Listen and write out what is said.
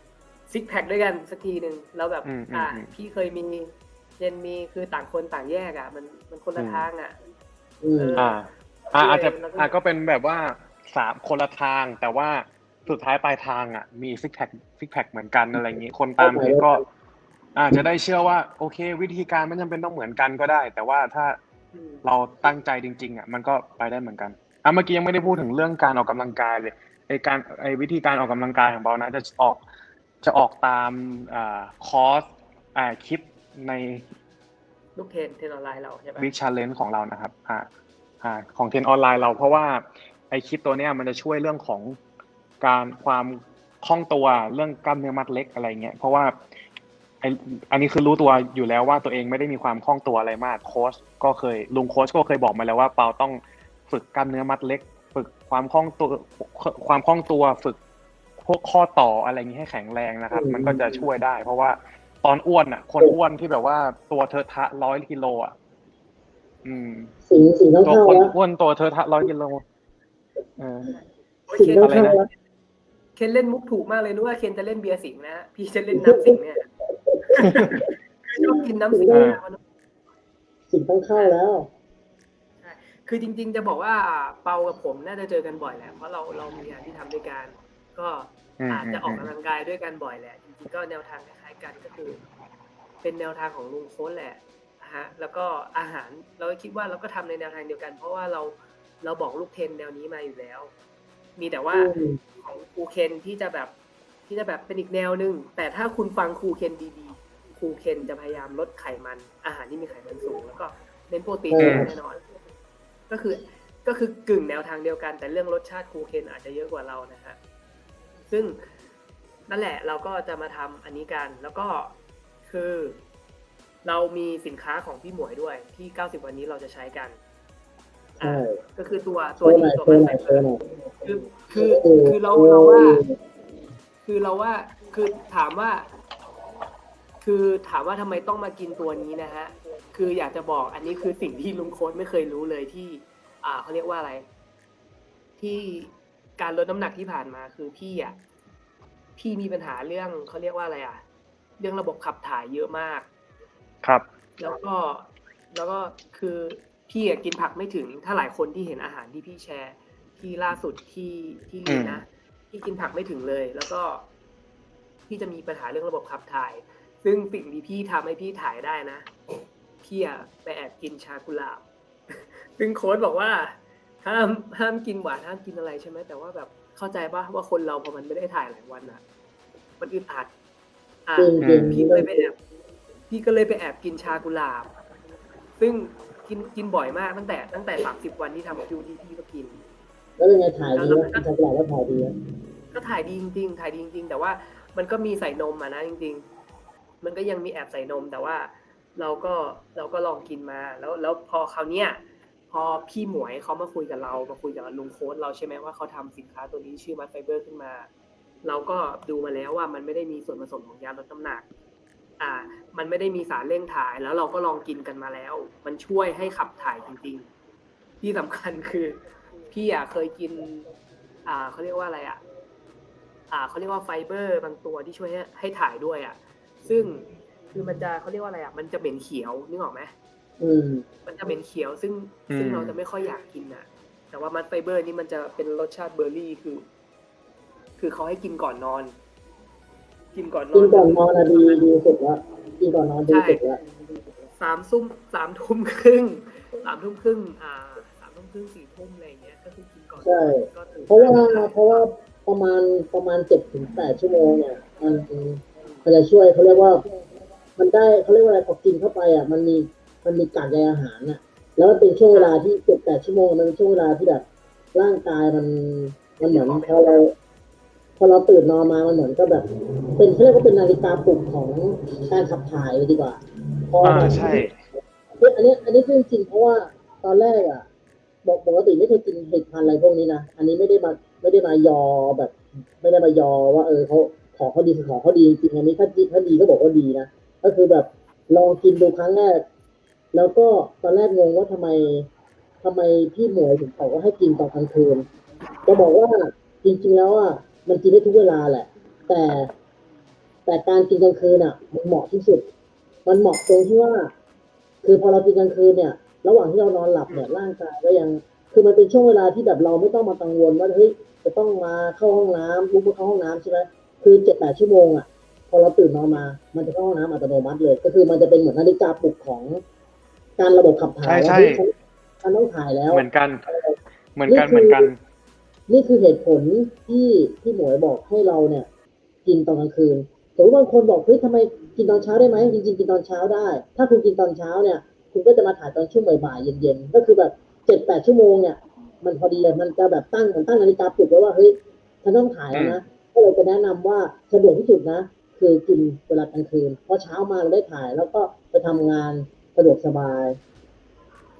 ซิกแพคด้วยกันสักทีหนึ่งแล้วแบบอืมอืมอ่าอืมพี่เคยมีเจนมีคือต่างคนต่างแยกอะ มันมันคนละอืมทางอะอืมเอออ่าอ่า อาจจะแล้วก็อ่าก็เป็นแบบว่าสามคนละทางแต่ว่า สุดท้ายปลายทางอะมีซิกแพคซิกแพคเหมือนกันอะไรอย่างนี้คนตามเพจก็อาจจะได้เชื่อว่า โอเค วิธีการไม่จำเป็นต้องเหมือนกันก็ได้ แต่ว่าถ้าอืมเราตั้งใจจริง ๆ อะ มันก็ไปได้เหมือนกันอะเมื่อกี้ยังไม่ได้พูดถึงเรื่องการออกกำลังกายเลยไอการไอวิธีการออกกำลังกายของเรานะจะออกจะออกตามอ่าคอร์สอ่าคลิปในลูกเทนเทนออนไลน์เราใช่ปะวิกชาเลนจ์ของเรานะครับอ่าอ่าของเทรนออนไลน์เราเพราะว่าไอคลิปตัวเนี้ยมันจะช่วยเรื่องของ การความคล่องตัวเรื่องกล้ามเนื้อมัดเล็กอะไรเงี้ยเพราะว่าไออันนี้คือรู้ตัวอยู่แล้วว่าตัวเองไม่ได้มีความคล่องตัวอะไรมากโค้ชก็เคยลุงโค้ชก็เคยบอกมาแล้วว่าเปาต้องฝึกกล้ามเนื้อมัดเล็ก ฝึกความคล่องตัวความคล่องตัวฝึกพวกข้อต่ออะไรอย่างนี้ให้แข็งแรงนะครับ มันก็จะช่วยได้ เพราะว่าตอนอ้วนอะ คนอ้วนที่แบบว่าตัวเธอทะร้อยกิโลอะ อืมสิงสิงต้องตัวเข้าคนแล้วอ้วนตัวเธอทะร้อยกิโลเออโอ้ยสิงเคนต้องอะไรเข้านะแล้วเคนเล่นมุกถูกมากเลยนึกว่าเคนจะเล่นเบียร์สิงห์นะฮะพี่จะเล่นน้ำสิงห์เนี่ยคือชอบกินน้ำสิงห์มากสิงต้องเข้าแล้ว คือจริง ๆ จะบอกว่าเปากับผมน่าจะเจอกันบ่อยแหละเพราะเราเรามีงานที่ทำด้วยกัน ก็อืมอาจจะออกอืมกำลังกายด้วยกันบ่อยแหละจริงๆก็แนวทางคล้ายๆกันก็คือ เป็นแนวทางของลุงโค้ชแหละนะฮะแล้วก็อาหารเราก็คิดว่าเราก็ทำในแนวทางเดียวกัน เพราะว่าเราเราบอกลูกเทนแนวนี้มาอยู่แล้ว มีแต่ว่าอืมของครูเคนที่จะแบบที่จะแบบเป็นอีกแนวหนึ่งแต่ถ้าคุณฟังครูเคนดีๆครูเคนจะพยายามลดไขมัน อาหารที่มีไขมันสูง แล้วก็เน้นโปรตีนอืมแน่นอน ก็คือก็คือกึ่งแนวทางเดียวกัน แต่เรื่องรสชาติครูเคนอาจจะเยอะกว่าเรานะฮะซึ่งนั่นแหละเราก็จะมาทำอันนี้กัน แล้วก็คือ เรามีสินค้าของพี่หมวยด้วยที่ 90 วันนี้เราจะใช้กันใช่ อ่าก็คือตัวโชตัวว์หนี้น่อยตัวโชว์หใส่น่อยโชว์หน่อยคือคือคือเราเราว่า คือเราว่าคือถามว่า คือถามว่าทำไมต้องมากินตัวนี้นะฮะคืออยากจะบอกอันนี้คือสิ่งที่ลุงโค้ดไม่เคยรู้เลยที่ อ่าเขาเรียกว่าอะไร ที่การลดน้ำหนักที่ผ่านมาคือพี่อะพี่มีปัญหาเรื่องเขาเรียกว่าอะไรอะ เรื่องระบบขับถ่ายเยอะมาก ครับ แล้วก็แล้วก็คือ พี่อะกินผักไม่ถึง ถ้าหลายคนที่เห็นอาหารที่พี่แชร์ที่ล่าสุดที่ที่เรียนนะพี่กินผักไม่ถึงเลย แล้วก็พี่จะมีปัญหาเรื่องระบบขับถ่าย ซึ่งสิ่งที่พี่ทำให้พี่ถ่ายได้นะพี่อะไปแอบกินชากุหลาบ ซึ่งโค้ดบอกว่า ห้ามห้ามกินหวานห้ามกินอะไรใช่ไหมแต่ว่าแบบเข้าใจป่ะว่าคนเราพอมันไม่ได้ถ่ายหลายวันอะมันอึดอัดอะจริงจริงพี่ก็เลยไปแอบพี่ก็เลยไปแอบกินชากุหลาบ ซึ่ง กินกินบ่อยมากตั้งแต่ตั้งแต่สามสิบวันที่ทำคิวที่พี่ก็กิน แล้วเป็นไงถ่ายดีไหมคุณชักหลาว่าถ่ายดีไหมก็ถ่ายดีจริงๆถ่ายดีจริงๆ แต่ว่ามันก็มีใส่นมอะนะจริง ๆ มันก็ยังมีแอบใส่นม แต่ว่าเราก็เราก็ลองกินมา แล้วแล้วพอคราวเนี้ยพอพี่หมวยเขามาคุยกับเรามาคุยกับลุงโค้ดเราใช่ไหมว่าเขาทำสินค้าตัวนี้ชื่อมัดไฟเบอร์ขึ้นมา เราก็ดูมาแล้วว่ามันไม่ได้มีส่วนผสมของยาลดน้ำหนัก อ่า มันไม่ได้มีสารเร่งถ่าย แล้วเราก็ลองกินกันมาแล้ว มันช่วยให้ขับถ่ายจริง ๆ ที่สำคัญคือ พี่อะเคยกิน อ่าเขาเรียกว่าอะไรอะ อ่าเขาเรียกว่าไฟเบอร์ บางตัวที่ช่วยให้ให้ถ่ายด้วยอะ ซึ่งคือมันจะเขาเรียกว่าอะไรอะ มันจะเหม็นเขียวนึกออกไหมอืมมันจะเหม็นเขียวซึ่งอืมซึ่งเราจะไม่ค่อยอยากกินอะ แต่ว่ามัดไฟเบอร์นี่มันจะเป็นรสชาติเบอร์รี่คือ คือเขาให้กินก่อนนอน กินก่อนนอนกินก่อนนอนอะดีดีสุดละกินก่อนนอนดีสุดละสามซุ่มสามทุ่มครึ่งสามทุ่มครึ่งอ่าสามทุ่มครึ่งสี่ทุ่มอะไรอย่างเงี้ยก็คือกินก่อนนอนใช่ ก็ตื่นเพราะว่าเพราะว่าประมาณประมาณเจ็ดถึงแปดชั่วโมงเนี่ยมันมันจะช่วยเขาเรียกว่า มันได้เขาเรียกว่าอะไรพอกินเข้าไปอะ มันมีมันมีกากใยอาหารน่ะ แล้วมันเป็นช่วงเวลาที่เจ็ดแปดชั่วโมงมันเป็นช่วงเวลาที่แบบร่างกายมันมันเหมือนพอเราพ อเราตื่นนอนมามันเหมือนก็แบบ เป็นเขาเรียกว่าเป็นนาฬิกาปลุกของการขับถ่ายเลยดีกว่าพออ่าแบบใช่เฮ้ยอันนี้อันนี้คือจริงๆเพราะว่าตอนแรกอะบอกปกติไม่เคยกินเห็ดพันธุ์อะไรพวกนี้นะอันนี้ไม่ได้มาไม่ได้มายอแบบ ไม่ได้มายอว่า เออเขาขอเขาดีขอเขาดีจริงๆอันนี้ถ้าดีถ้าดีก็บอกว่าดีนะก็คือแบบลองกินดูครั้งแรก แล้วก็ตอนแรกงงว่าทำไมทำไมพี่หมวยถึงบอกว่าให้กินตอนกลางคืนจะบอกว่าจริง ๆ แล้วอะ มันกินได้ทุกเวลาแหละ แต่ แต่การกินกลางคืนอะ มันเหมาะที่สุด มันเหมาะตรงที่ว่า คือพอเรากินกลางคืนเนี่ย ระหว่างที่เรานอนหลับเนี่ยร่างกายก็ยัง คือมันเป็นช่วงเวลาที่แบบเราไม่ต้องมากังวลว่าเฮ้ยจะต้องมาเข้าห้องน้ำลุกมาเข้าห้องน้ำใช่ไหมคือเจ็ดแปดชั่วโมงอะพอเราตื่นนอนมา มันจะเข้าห้องน้ำอัตโนมัติเลย ก็คือมันจะเป็นเหมือนนาฬิกาปลุกของการระบบขับถ่ายใช่ว่าใช่เฮ้ยฉันฉันต้องถ่ายแล้ว เหมือนกัน เหมือนกัน เหมือนกัน นี่คือเหตุผลที่ที่หมวยบอกให้เราเนี่ย กินตอนกลางคืนสมมติบางคนบอกเฮ้ยทำไมกินตอนเช้าได้ไหมจริงๆกินตอนเช้าได้ ถ้าคุณกินตอนเช้าเนี่ย คุณก็จะมาถ่ายตอนช่วงบ่ายๆเย็นๆก็คือแบบเจ็ดแปดชั่วโมงเนี่ย มันพอดีเลยมันจะแบบตั้งมือนตั้งนาฬิกาปลุกไว้ว่าเฮ้ยฉันต้องถ่ายแล้วนะก็เลยจะแนะนำว่าสะดวกที่สุดนะ คือกินเวลากลางคืนพราะเช้ามาเราได้ถ่ายแล้วก็ไปทำงานสะดวกสบาย